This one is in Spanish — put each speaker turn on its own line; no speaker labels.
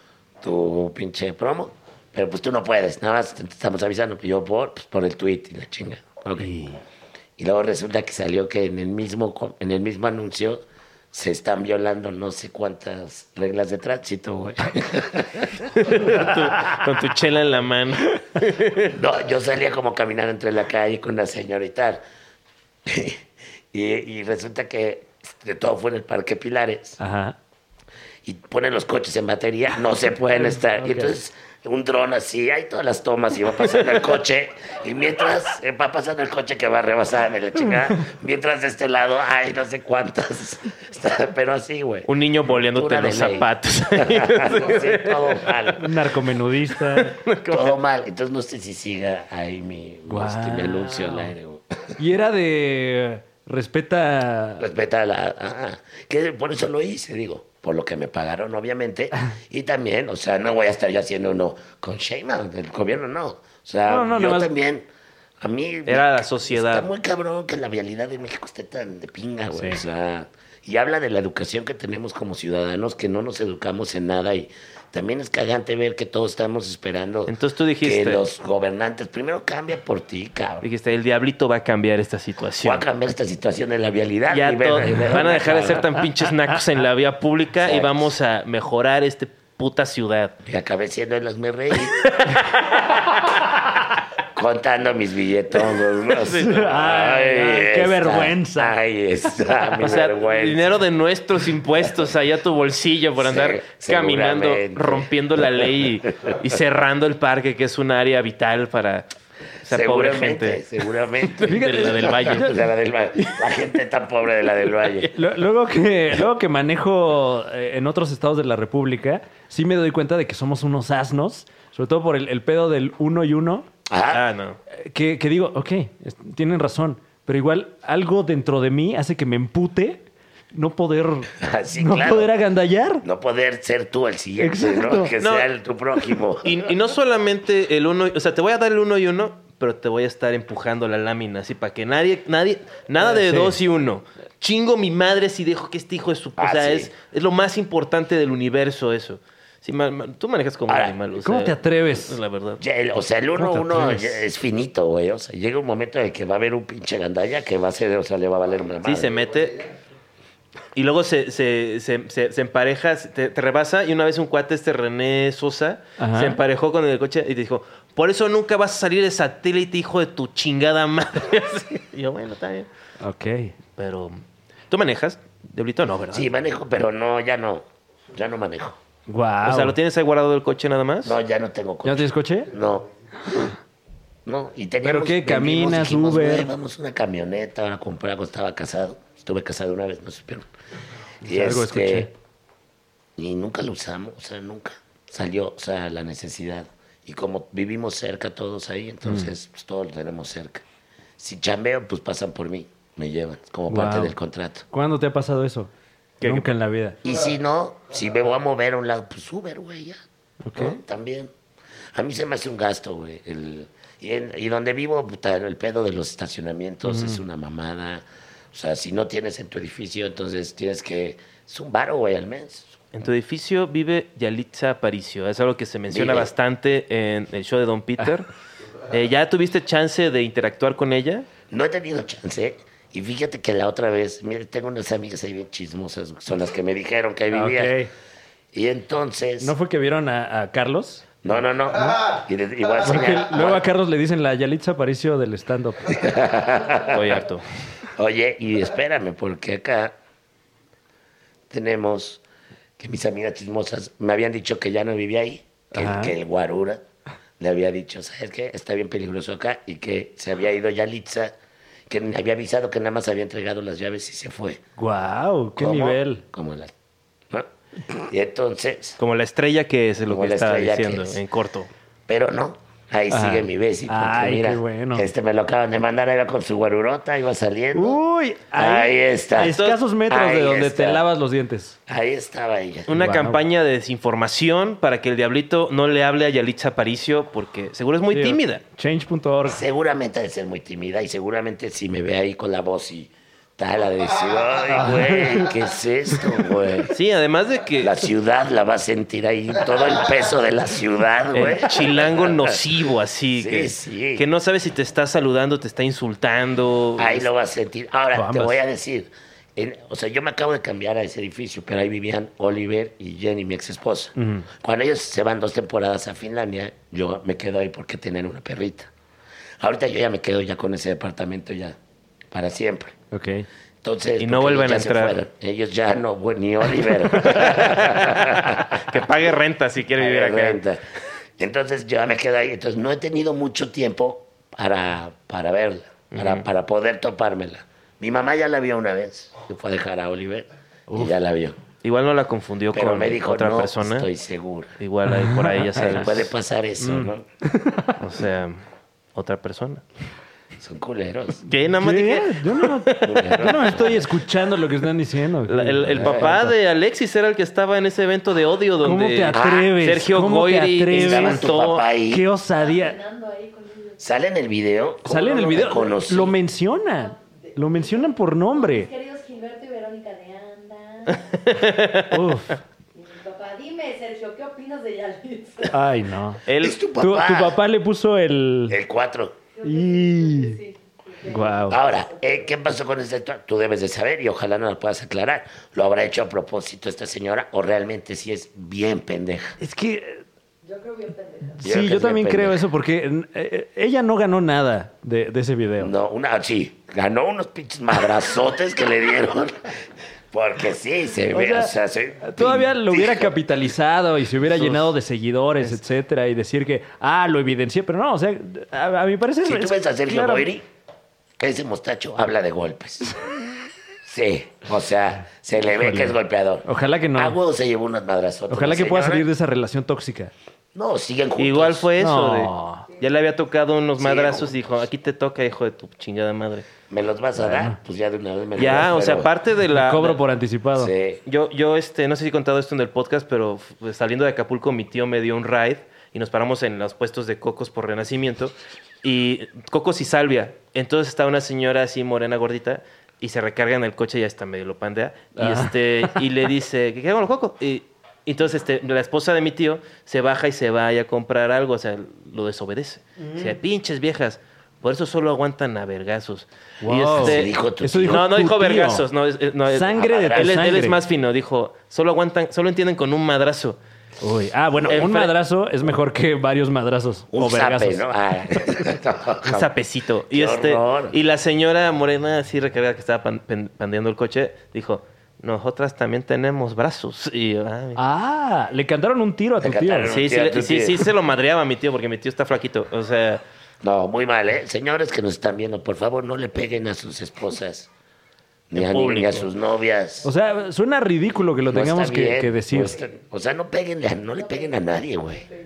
tu pinche promo. Pero pues tú no puedes, nada más te estamos avisando. Y yo por, pues, por el tweet y la chinga. Ok. Y luego resulta que salió que en el mismo, co- en el mismo anuncio se están violando no sé cuántas reglas de tránsito, güey.
Con tu chela en la mano.
No, yo salía como caminar entre la calle con una señora y tal. y, y resulta que de todo fue en el Parque Pilares.
Ajá.
Y ponen los coches en batería, no se pueden estar.
Ok.
Y entonces un dron así, hay todas las tomas y va pasando el coche. Y mientras eh, va pasando el coche que va rebasando, la chingada. Mientras de este lado, hay no sé cuántas. Está- Pero así, güey.
Un niño boleándote
Una de
los
ley.
zapatos.
sí, todo mal.
Un narcomenudista.
Todo mal. Entonces no sé si siga ahí mi, mi,
Guau.
este, mi anuncio al aire, güey.
Y era de. Respeta.
Respeta la... ah, que por eso lo hice, digo. Por lo que me pagaron, obviamente. Y también, o sea, no voy a estar yo haciendo uno con Sheinbaum, del gobierno, no. O sea,
No, no,
yo
nomás-
también... A mí...
Era la sociedad.
Está muy cabrón que la vialidad de México esté tan de pinga, güey.
Sí.
O sea, y habla de la educación que tenemos como ciudadanos, que no nos educamos en nada y... También es cagante ver que todos estamos esperando
Entonces tú dijiste-
que los gobernantes primero cambia por ti, cabrón.
Dijiste, el diablito va a cambiar esta
Voy
situación.
a cambiar esta situación de la vialidad.
Ya
y ven-
todo-
y ven-
van a dejar de ser tan pinches nacos en la vía pública y
Exacto.
vamos a mejorar este puta ciudad.
Y acabé siendo el hazme reír. Contando mis billetones.
Sí.
Ay, ay, qué vergüenza.
Ahí está, mi
O sea,
vergüenza.
dinero de nuestros impuestos allá a tu bolsillo por
Sí,
andar caminando,
seguramente.
rompiendo la ley y, y cerrando el parque, que es un área vital para esa pobre gente.
Seguramente.
De la del
De
Valle.
la del Valle. La gente tan pobre de la del Valle.
Lo- Luego que, luego que manejo eh, en otros estados de la República, sí me doy cuenta de que somos unos asnos, sobre todo por el, el pedo del uno y uno,
Ah,
Ah, no.
eh, que, que digo, ok, es- tienen razón, pero igual algo dentro de mí hace que me empute no poder,
Así,
no
Ah, claro.
poder agandallar.
No poder ser tú el siguiente, ¿no?
Exacto.
Que
No.
sea el- tu prójimo.
Y, y no solamente el uno, o sea, te voy a dar el uno y uno, pero te voy a estar empujando la lámina, así para que nadie, nadie,
Ah,
nada de
Sí.
dos y uno. Chingo mi madre si dejo que este hijo es su.
Ah,
o sea,
sí.
es, es lo más importante del universo eso. Sí, ma- ma- tú manejas como
Ahora,
un animal. o
¿Cómo
sea,
te atreves?
La verdad.
Ya, el- o sea, el uno,
¿Cómo te
uno
atreves?
ya es finito, güey. O sea, llega un momento en el que va a haber un pinche gandalla que va a ser, o sea, le va a valer una madre.
Sí, se mete. Y luego se, se, se- se- se empareja, se- te, te rebasa. Y una vez un cuate, este René Sosa,
Ajá.
se emparejó con el coche y dijo: Por eso nunca vas a salir de satélite, hijo de tu chingada madre. Así. Y yo, bueno, está bien.
Ok.
Pero. ¿Tú manejas? Deblito no, ¿verdad?
Sí, manejo, pero no, ya no. Ya no manejo.
Wow.
O sea, ¿lo tienes ahí guardado el coche nada más?
No, ya no tengo
¿Ya no
coche.
tienes coche?
No. No, y
¿Pero
teníamos...
qué?
vendimos,
¿Caminas,
dijimos,
Uber?
"Güey, Vamos a una camioneta, ahora compramos, estaba casado. Estuve casado una vez, no supieron. Y
Sí, algo
este,
escuché.
Y nunca lo usamos, o sea, nunca. Salió, o sea, la necesidad. Y como vivimos cerca todos ahí,
Mm.
entonces pues, todos lo tenemos cerca. Si chambeo, pues pasan por mí, me llevan, como parte
Wow.
del contrato.
¿Cuándo te ha pasado eso?
¿Qué-
Nunca en la vida.
Y si no, si me voy a mover a un lado, pues Uber, güey, ya.
Ok.
¿No? También. A mí se me hace un gasto, güey. El- y, en- y donde vivo, puta, el pedo de los estacionamientos es una mamada. O sea, si no tienes en tu edificio, entonces tienes que... Es un baro, güey, al mes.
En tu edificio vive Yalitza Aparicio. Es algo que se menciona
Vive.
bastante en el show de Don Peter. Eh, ¿Ya tuviste chance de interactuar con ella?
No he tenido chance. Y fíjate que la otra vez, mire, tengo unas amigas ahí bien chismosas, son las que me dijeron que vivía.
Ah, Ok.
Y entonces...
¿No
No,
fue que vieron a, a Carlos?
no, no. no. Y de- y voy a
Porque
enseñar-
luego a Carlos le dicen la Yalitza Aparicio del stand-up.
Estoy harto.
Oye, y espérame, porque acá tenemos que mis amigas chismosas me habían dicho que ya no vivía ahí, que,
Ajá.
que el guarura le había dicho, ¿sabes qué? Está bien peligroso acá y que se había ido ya Litza, que me había avisado que nada más había entregado las llaves y se fue.
¡Guau! ¡Qué
¿Cómo?
nivel!
Como la... ¿no? Y entonces,
Como la estrella que es lo
Como
que
la
estaba
estrella que
diciendo
es.
en corto.
pero no. Ahí
Ajá.
sigue mi Bessie. porque
Ay,
mira,
qué bueno.
Este me lo acaban de mandar, iba con su guarurota, iba saliendo.
¡Uy!
Ahí está.
A escasos metros
Ahí
de donde te
está.
lavas los dientes.
Ahí estaba ella.
Una
Wow.
campaña de desinformación para que el diablito no le hable a Yalitza Aparicio porque seguro es muy
Sí,
tímida.
Change.org.
Seguramente ha de ser muy tímida y seguramente si me ve ahí con la voz y tal, ha de decir, ay, güey, ¿qué es esto, güey?
Sí, además de que
La ciudad la va a sentir ahí, todo el peso de la ciudad, güey.
el chilango nocivo así,
Sí,
que,
sí.
que no sabe si te está saludando, te está insultando.
Ahí lo va a sentir. Ahora, te
Ambas.
voy a decir, en- o sea, yo me acabo de cambiar a ese edificio, pero ahí vivían Oliver y Jenny, mi ex esposa. Cuando ellos se van dos temporadas a Finlandia, yo me quedo ahí porque tenían una perrita. Ahorita yo ya me quedo ya con ese departamento ya, para siempre.
Ok.
Entonces,
Y no
porque
vuelven
ellos
a
ya se
entrar.
fueron. Ellos ya no, bueno, ni Oliver.
que pague renta si quiere vivir acá.
Renta. Entonces yo me quedo ahí. Entonces no he tenido mucho tiempo para, para verla, para, para poder topármela. Mi mamá ya la vio una vez, que fue a dejar a Oliver y ya la vio.
Igual no la confundió
Pero
con
me dijo,
otra
no, pues
persona.
estoy segura.
Igual ahí por ahí ya
Se
sabes. Mm.
puede pasar eso, ¿no?
O sea, otra persona.
Son culeros.
¿Qué? Nada más
¿Qué?
dije-
Yo no, yo no estoy escuchando lo que están diciendo.
La- el, el papá de Alexis era el que estaba en ese evento de odio
¿Cómo
donde
te atreves?
Sergio
¿Cómo te
Goyri
atreves?
ah, Estaba tu
inventó-
papá ahí.
¡Qué osadía!
Sale en el video. ¿Cómo
Sale en
no
el
lo
video.
reconocí?
Lo mencionan. Lo mencionan por nombre.
Queridos Gilberto y Verónica de Anda.
Uf.
Y mi papá, dime, Sergio, ¿qué opinas de Yalitza?
Ay, no.
él-
Es tu
Tu,
papá.
tu papá le puso el...
El 4.
Y...
Sí.
Wow.
Ahora, eh, ¿qué pasó con esta historia? Tú debes de saber y ojalá no la puedas aclarar. ¿Lo habrá hecho a propósito esta señora o realmente sí es bien pendeja?
Es que eh,
Yo creo bien pendejo.
creo
Sí,
que
yo
es
también
bien
creo
pendeja.
eso, porque eh, ella no ganó nada de, de ese video.
No, una, sí, ganó unos pinches madrazotes que le dieron. Porque sí, se
O sea,
ve, eh,
eh,
o sea, se-
Todavía lo hubiera
Sí.
capitalizado y se hubiera llenado de seguidores, etcétera, y decir que, ah, lo evidencié, pero no, o sea, a, a mi parecer.
Si tú
es-
ves a Sergio
claro,
Goyri, que ese mostacho habla de golpes. Sí, o sea, se le ve que es golpeador.
Ojalá que no.
A huevo se llevó unos madrazotes.
Ojalá
la
que pueda
señora.
salir de esa relación tóxica.
No, siguen juntos.
Igual fue eso.
No.
de- Ya le había tocado unos
Sí,
madrazos
no.
y dijo, aquí te toca, hijo de tu chingada madre.
¿Me los vas
Ah.
a dar? Pues ya de una vez me los
Ya,
das,
o sea,
pero-
aparte de la...
Cobro
la-
por anticipado.
Sí.
Yo, yo este, no sé si he contado esto en el podcast, pero pues, saliendo de Acapulco, mi tío me dio un ride y nos paramos en los puestos de cocos por renacimiento. Y cocos y salvia. Entonces está una señora así morena gordita y se recarga en el coche y ya está medio lo pandea. Y,
Ah.
este, y le dice, ¿qué hago los cocos? Y entonces este, la esposa de mi tío se baja y se va ahí a comprar algo. O sea, lo desobedece. O sea, pinches viejas. Por eso solo aguantan a vergazos. Y
Wow.
este-
Así dijo tu
Eso
tío.
dijo
no, no
tu
dijo
tío.
vergazos. No, es- es- no, es-
Sangre de tu
él, es- él
sangre.
es más fino. Dijo, solo aguantan, solo entienden con un madrazo.
Uy, Ah, bueno,
Enfre-
un madrazo es mejor que varios madrazos. o
Un zape,
vergazos.
¿no? Ah.
Un sapecito. Y,
Qué
este,
horror.
y la señora morena, así recargada que estaba pan- pen- pandeando el coche, dijo, nosotras también tenemos brazos. Y yo, ah, mira.
Ah, le cantaron un tiro a
Le
tu tío.
cantaron.
sí, sí,
Tía,
le-
tu
sí,
tía.
sí, se lo madreaba a mi tío porque mi tío está flaquito. O sea,
No, muy mal, ¿eh? Señores que nos están viendo, por favor, no le peguen a sus esposas, ni
En
a, ni- ni
público.
a sus novias.
O sea, suena ridículo que lo
No
tengamos
está
que,
bien,
que decir.
no está- o sea, no, peguenle a- no le peguen a nadie, güey.